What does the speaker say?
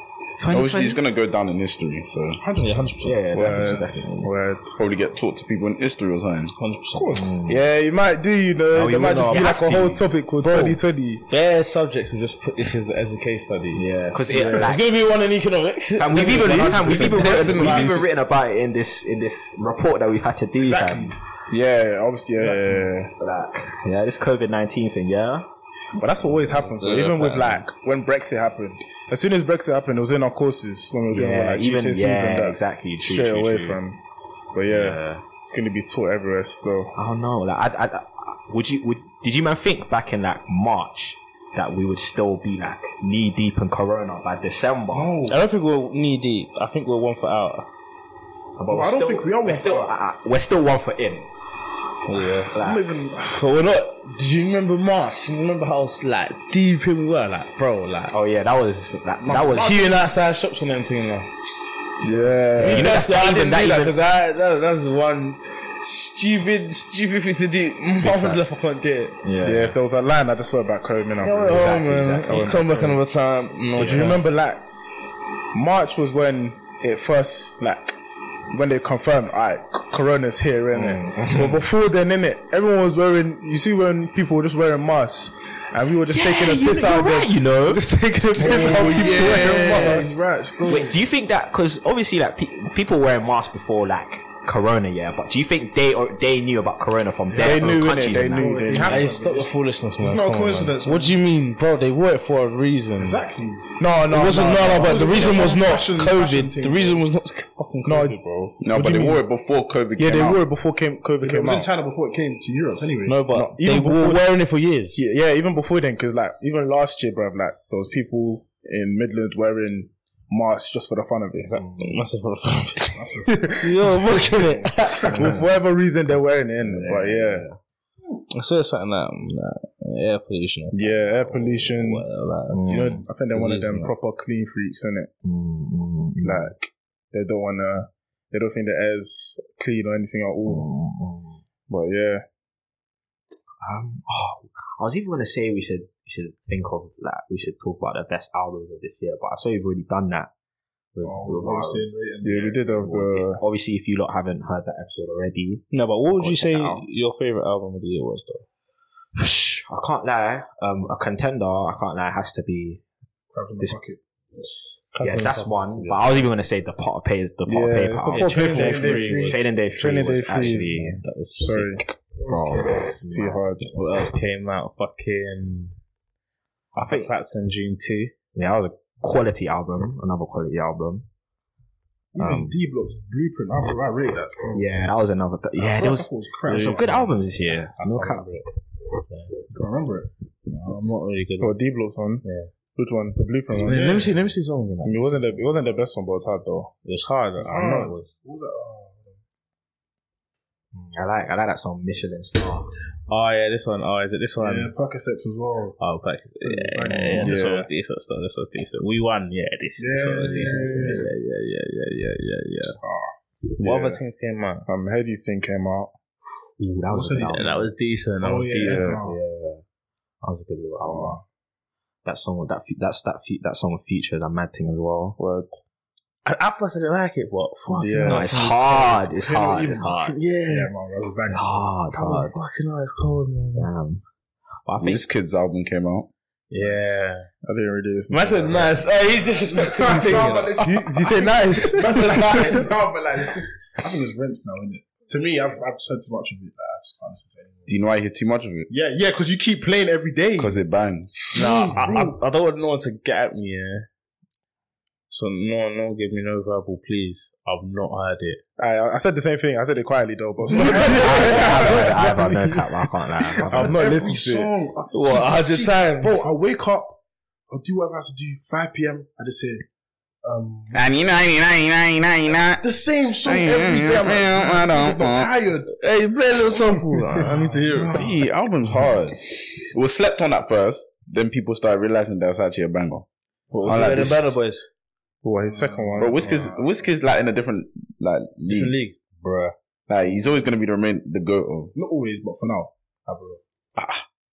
It's Obviously, 2020. it's gonna go down in history, so Yeah, 100%. Yeah, yeah, Word, definitely. word. Mm. probably get taught to people in history or something. it? Of course. Yeah, you might do, you know. No, there you might will not. just be You like have a to. whole topic called 2020. Bare subjects are just put this as, as a case study. Yeah. Because it, like, There's going to be one in economics. And we've even fam, we've even written, we've Like- even written about it in this in this report that we've had to do. Exactly. Yeah, obviously, yeah, yeah, yeah. Like, yeah, this COVID nineteen thing. Yeah, But that's what always happens. So even with like when Brexit happened, as soon as Brexit happened, it was in our courses when we were doing yeah, like even GCSEs yeah, E and that. exactly. True, Straight true, away true. from. But yeah, it's going to be taught everywhere still. I don't know. Like, I, I, I- would you would did you man think back in like March that we would still be like knee deep in Corona by December? Oh, I don't think we're knee deep. I think we're one foot out. but we're I don't still, think we are We're one still, foot uh, uh, we're still one foot in. Yeah. Like, I'm even. But we're not. Do you remember March? You remember how it's like deep in we were? Like, bro, like. oh yeah, that was that, that was. queuing outside shops and everything now. Yeah. You know, that's I even- didn't that do that even- because I that, that's one stupid stupid thing to do. Mom was left on there. Yeah, if there was a line, I just thought about curving up. Yeah, Exactly. oh, man. exactly. You come back another time. No, But do you remember like March was when it first like when they confirmed alright c- corona's here innit but before then innit everyone was wearing you see when people were just wearing masks and we were just taking a you- piss you're out of them right, you know. just taking a piss out of people wearing masks right still Wait, do you think that because obviously like pe- people wearing masks before like Corona, yeah, but do you think they or they knew about Corona from their they own knew innit countries? they and that? knew they knew Hey, stop the foolishness, man. It's not a coincidence, What do you mean, bro? They were for a reason. Exactly. no no It wasn't no, no, no, but the reason was not Fashion- fashion COVID. thing. The reason was not fucking No, COVID, bro. No, but they wore it before COVID. yeah came they out. were before came, COVID It came was in out China before it came to Europe, anyway. No, but No, they even were before- wearing it for years. Yeah, yeah, even before then, because like even last year, bruv, like there was people in Midland wearing masks just for the fun of it. Massive for Yo, look at it. With whatever reason they're wearing it, innit? but yeah, I saw something like, like air pollution. or yeah, air pollution. something like that. You know, I think they're one of Disease, them man. proper clean freaks, innit? Mm, mm, Like they don't wanna, they don't think the air's clean or anything at all. mm. But yeah, Um, oh, I was even gonna say we should we should think of like we should talk about the best albums of this year, but I saw you've already done that. With, Oh, Oh, with our- yeah, we did have awards. the. If- obviously, if you lot haven't heard that episode already, No, but what would Go you check say it out. your favorite album of the year was, though? I can't lie. Um, a contender, I can't lie, has to be this. Yeah, that's one. But I was even gonna say the pot of paper, the pot of Yeah, paper. it's the album. pot of paper. Training Day Free was- Training Day Free Training Day was Free. actually That was sick. Sorry, bro. it's too hard. What else came out? Fucking. I think Clapton Dream 2. Yeah, that was a quality album. Another quality album. Even Um, D Block's Blueprint, I, I rate that. Yeah, that was another. Th- yeah, there was, That was there crap. was some good albums this year. I No can't cap. remember it. I remember it. No, I'm not really good. Oh, D Block's one. Yeah. Which one? The blueprint one. Let me see. Let me see something. I mean, it wasn't the it wasn't the best one, but it's hard though. It was hard. I know it was. What was Mm, I like I like that song Michelin Star. Oh yeah, this one. Oh, is it this Ah. that? one? Yeah, Percocets as well. Oh, but yeah, yeah, yeah, Yeah. This one was decent. Still, this was decent. We won. Yeah, this, this one was Yeah. decent. Yeah, yeah, yeah, yeah, yeah, yeah, yeah. What Yeah. other things came out? Um, Heady thing came out. Ooh, that was a good Yeah, album. that was decent. That Oh, was yeah. decent. Oh. That was a good little Oh. album. That song, that fe- that's that fe- that song featured a mad thing as well. Word. I, at first, I didn't like it, but fucking No, Yeah. hell, it's that hard. It's song- hard. It's hard. Yeah, Yeah, man, that was It's banging. hard. Hard. fucking hell, it's cold, man. Damn. But I think This kid's album came out. Yeah, I didn't really listen. man said nice. Oh, he's disrespecting me. No, but it's- You, you say nice. That's a lie. No, but like, it's just, I think it's rinse now, isn't it? To me, I've, I've just heard too much of it. Like, I just can't listen to it anymore. Do you know I hear too much of it? Yeah, yeah, because you keep playing every day. Because it banged. Nah, I, I, I don't want no one to get at me. Yeah. So no, one- no, one give me no verbal, please. I've not heard it. I, I said the same thing. I said it quietly though, but I have no cap. I can't lie. I can't lie. I'm not every listening to it. song. I- What a hundred Gee, times? Bro, I wake up, I do whatever I have to do, 5 p.m., I just say, um, the same song every day. I'm like, "This nigga's not tired. Hey, play a little sample. I need to hear it. The album's hard. It was slept on at first. Then people started realizing that was actually a banger. What I was like it? The this. Banner Boys. What his second one? But Whiskers, Whiskers, like in a different like league. league, bruh. Like he's always gonna be the main, the goat of. Not always, but for now. Ah, bro.